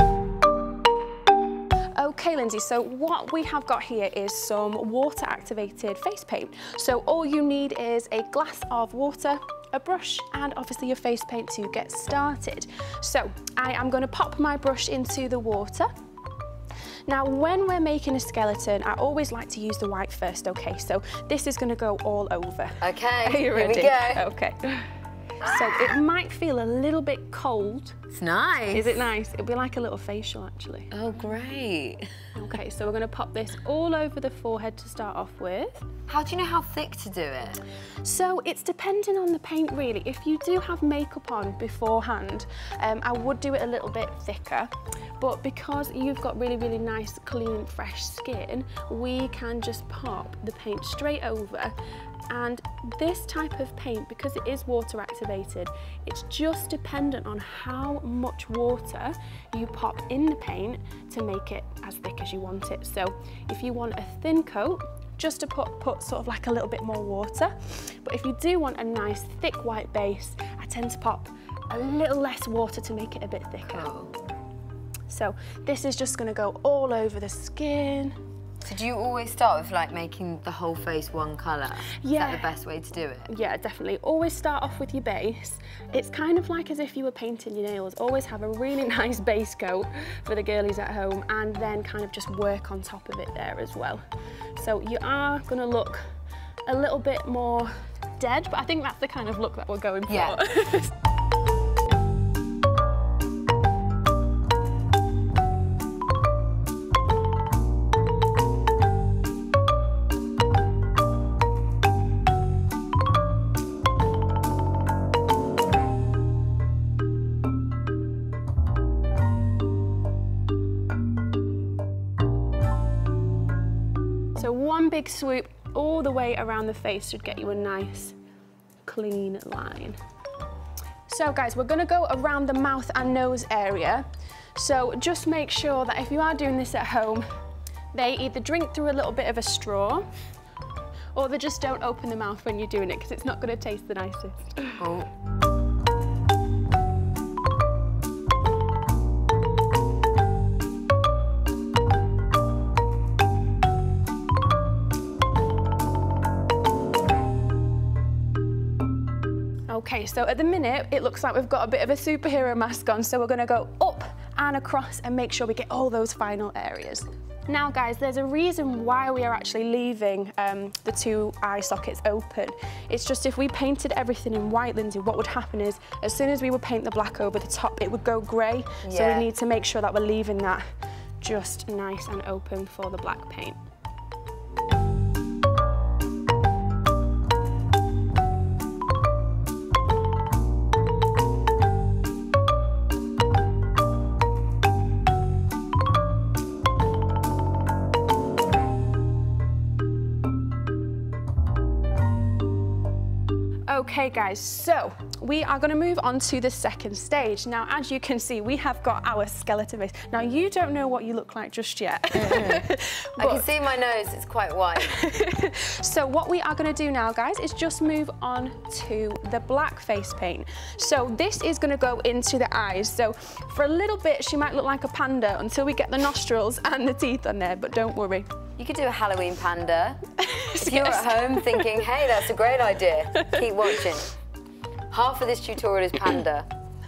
Okay, Lindsey, so what we have got here is some water activated face paint. So all you need is a glass of water, a brush and obviously your face paint to get started. So I am going to pop my brush into the water. Now, when we're making a skeleton, I always like to use the white first, okay? So this is gonna go all over. Okay, Are you ready? here we go. Okay. So it might feel a little bit cold. It's nice. Is it nice? It'll be like a little facial, actually. Oh, great. Okay, so we're gonna pop this all over the forehead to start off with. How do you know how thick to do it? So it's depending on the paint really. If you do have makeup on beforehand, um, I would do it a little bit thicker. But because you've got really, really nice, clean, fresh skin, we can just pop the paint straight over and this type of paint, because it is water activated, it's just dependent on how much water you pop in the paint to make it as thick as you want it. So if you want a thin coat, just to put, put sort of like a little bit more water. But if you do want a nice thick white base, I tend to pop a little less water to make it a bit thicker. Oh. So this is just gonna go all over the skin. So do you always start with like making the whole face one colour? Is Yeah. that the best way to do it? Yeah, definitely. Always start off with your base. It's kind of like as if you were painting your nails. Always have a really nice base coat for the girlies at home and then kind of just work on top of it there as well. So you are gonna look a little bit more dead, but I think that's the kind of look that we're going for. Yeah. big swoop all the way around the face should get you a nice clean line. So guys, we're gonna go around the mouth and nose area. So just make sure that if you are doing this at home, they either drink through a little bit of a straw or they just don't open the mouth when you're doing it because it's not gonna taste the nicest. Oh. Okay, so at the minute, it looks like we've got a bit of a superhero mask on, so we're gonna go up and across and make sure we get all those final areas. Now guys, there's a reason why we are actually leaving um, the two eye sockets open. It's just if we painted everything in white, Lindsey, what would happen is as soon as we would paint the black over the top, it would go grey. Yeah. So we need to make sure that we're leaving that just nice and open for the black paint. Okay guys, so we are going to move on to the second stage. Now, as you can see, we have got our skeleton base. Now, you don't know what you look like just yet. I can see my nose, it's quite white. So what we are going to do now, guys, is just move on to the black face paint. So this is going to go into the eyes. So for a little bit, she might look like a panda until we get the nostrils and the teeth on there, but don't worry. You could do a Halloween panda. If you're at home thinking, hey, that's a great idea, keep watching. Half of this tutorial is panda,